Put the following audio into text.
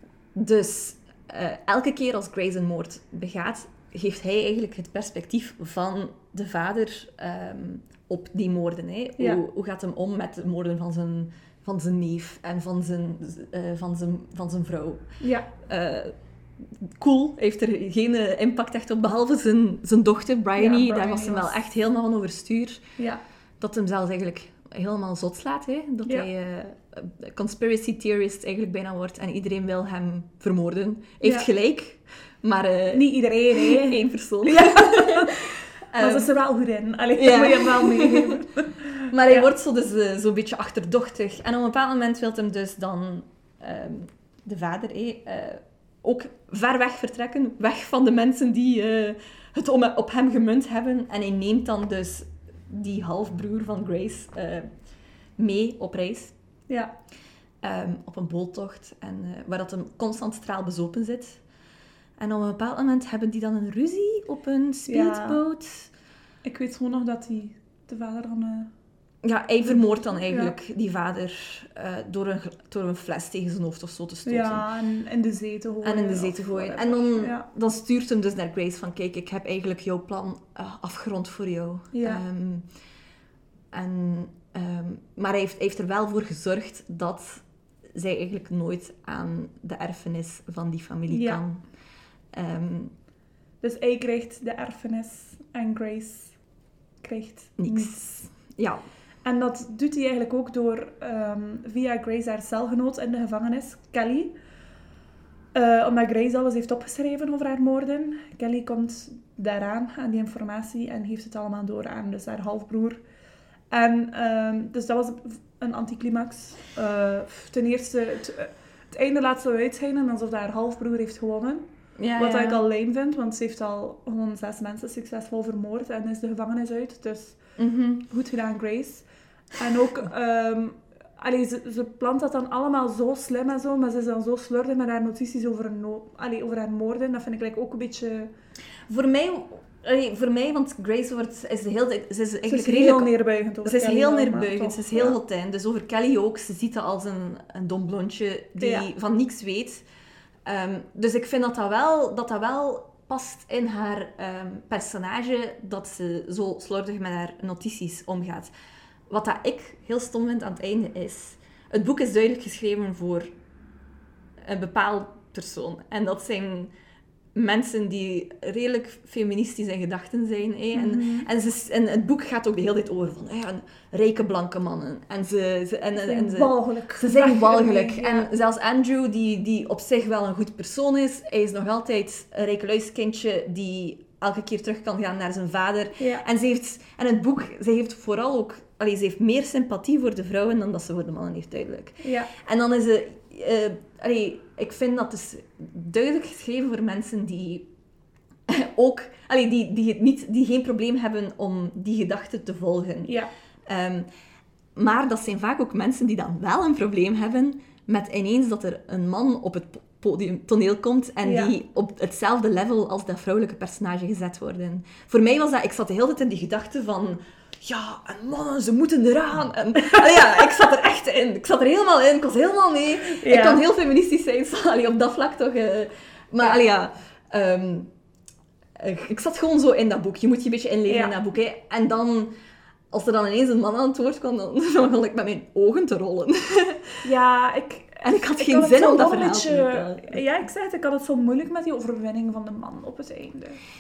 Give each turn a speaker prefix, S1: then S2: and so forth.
S1: Dus eh, elke keer als Grace een moord begaat, geeft hij eigenlijk het perspectief van de vader ehm, op die moorden. Hè?
S2: Ja.
S1: Hoe, hoe gaat hem om met de moorden van zijn, van zijn neef en van zijn, eh, van zijn, van zijn vrouw?
S2: Ja.
S1: Eh, cool, heeft er geen eh, impact echt op, behalve zijn, zijn dochter, Bryony.
S2: Ja,
S1: Daar was hem wel echt helemaal van overstuur.
S2: Ja.
S1: Dat hem zelfs eigenlijk helemaal zot slaat. Hè? Dat
S2: Ja.
S1: hij conspiracy theorist eigenlijk bijna wordt en iedereen wil hem vermoorden. Heeft gelijk, maar eh,
S2: Niet iedereen, hè.
S1: één persoon.
S2: Ja.
S1: Ehm,
S2: Maar ze is er wel goed in. Allee,
S1: ja.
S2: dat moet je hem wel meegeven.
S1: Maar hij
S2: Ja.
S1: wordt zo dus, eh, zo'n beetje achterdochtig. En op een bepaald moment wil hem dus dan ehm, de vader eh, ook ver weg vertrekken. Weg van de mensen die eh, het om, op hem gemunt hebben. En hij neemt dan dus die halfbroer van Grace mee op reis.
S2: Ja.
S1: ehm, op een boottocht. En, waar dat hem constant straalbezopen zit. En op een bepaald moment hebben die dan een ruzie op een speedboot.
S2: Ik weet gewoon nog dat die, de vader dan... eh,
S1: Ja, hij vermoordt dan eigenlijk die vader eh, door, een, door een fles tegen zijn hoofd of zo te stoten.
S2: ja, en in de zee te gooien.
S1: En in de zee te gooien. En dan,
S2: Ja.
S1: dan stuurt hem dus naar Grace van... Kijk, ik heb eigenlijk jouw plan eh, afgerond voor jou.
S2: Ja.
S1: Ehm, en, ehm, maar hij heeft, hij heeft er wel voor gezorgd dat zij eigenlijk nooit aan de erfenis van die familie
S2: Ja.
S1: kan. Ehm,
S2: Dus hij krijgt de erfenis en Grace krijgt
S1: niks. Ja,
S2: En dat doet hij eigenlijk ook door ehm, via Grace haar celgenoot in de gevangenis, Kelly. Eh, omdat Grace alles heeft opgeschreven over haar moorden. Kelly komt daaraan, aan die informatie, en heeft het allemaal door aan dus haar halfbroer. En ehm, dus dat was een anticlimax. Eh, ten eerste, het, het einde laat zo uitschijnen alsof haar halfbroer heeft gewonnen.
S1: Ja,
S2: Wat
S1: ja.
S2: ik al lame vind, want ze heeft al gewoon zes mensen succesvol vermoord en is de gevangenis uit. Dus
S1: Mhm.
S2: goed gedaan, Grace. En ook, ehm allee, ze, ze plant dat dan allemaal zo slim en zo, maar ze is dan zo slordig met haar notities over, een no allee, over haar moorden. Dat vind ik like, ook een beetje...
S1: Voor mij, allee, voor mij, want Grace wordt, is de hele tijd, ze is
S2: Ze
S1: eigenlijk
S2: is heel neerbuigend over
S1: ze is
S2: Kelly
S1: heel neerbuigend, ze is heel
S2: ja.
S1: hotijn. Dus over Kelly ook, ze ziet dat als een, een dom blondje die
S2: Ja.
S1: van niks weet. Ehm, dus ik vind dat dat wel, dat dat wel past in haar ehm, personage, dat ze zo slordig met haar notities omgaat. Wat dat ik heel stom vind aan het einde is, het boek is duidelijk geschreven voor een bepaald persoon. En dat zijn mensen die redelijk feministisch in gedachten zijn. hè. En,
S2: Mhm.
S1: en, ze, en het boek gaat ook de hele tijd over van hè, rijke blanke mannen. En ze, ze, en,
S2: Ze zijn
S1: en ze,
S2: walgelijk.
S1: ze zijn walgelijk.
S2: ja.
S1: En zelfs Andrew, die, die op zich wel een goed persoon is, hij is nog altijd een rijkeluiskindje die elke keer terug kan gaan naar zijn vader.
S2: Ja.
S1: En, ze heeft, en het boek, ze heeft vooral ook... Allee, ze heeft meer sympathie voor de vrouwen dan dat ze voor de mannen heeft, duidelijk.
S2: Ja.
S1: En dan is het... eh, allee, ik vind dat dus duidelijk geschreven voor mensen die ook... Allee, die, die, het niet, die geen probleem hebben om die gedachten te volgen.
S2: Ja.
S1: Ehm, maar dat zijn vaak ook mensen die dan wel een probleem hebben met ineens dat er een man op het po- podium, toneel komt en
S2: Ja.
S1: die op hetzelfde level als dat vrouwelijke personage gezet worden. Voor mij was dat... Ik zat de hele tijd in die gedachte van... Ja, en mannen, ze moeten eraan. En, ja, ik zat er echt in. Ik zat er helemaal in. Ik was helemaal mee. Ik kan heel feministisch zijn. allee, op dat vlak toch... eh, maar
S2: Ja.
S1: allee, ja... ehm, ik- zat gewoon zo in dat boek. Je moet je een beetje inleven
S2: Ja.
S1: in dat boek. Hè. En dan, als er dan ineens een man aan het woord kwam, dan begon ik met mijn ogen te rollen.
S2: Ja, ik...
S1: En ik had
S2: ik
S1: geen
S2: had
S1: zin om dat verhaal te.
S2: Ja, ik zeg het, ik had het zo moeilijk met die overwinning van de man op het einde.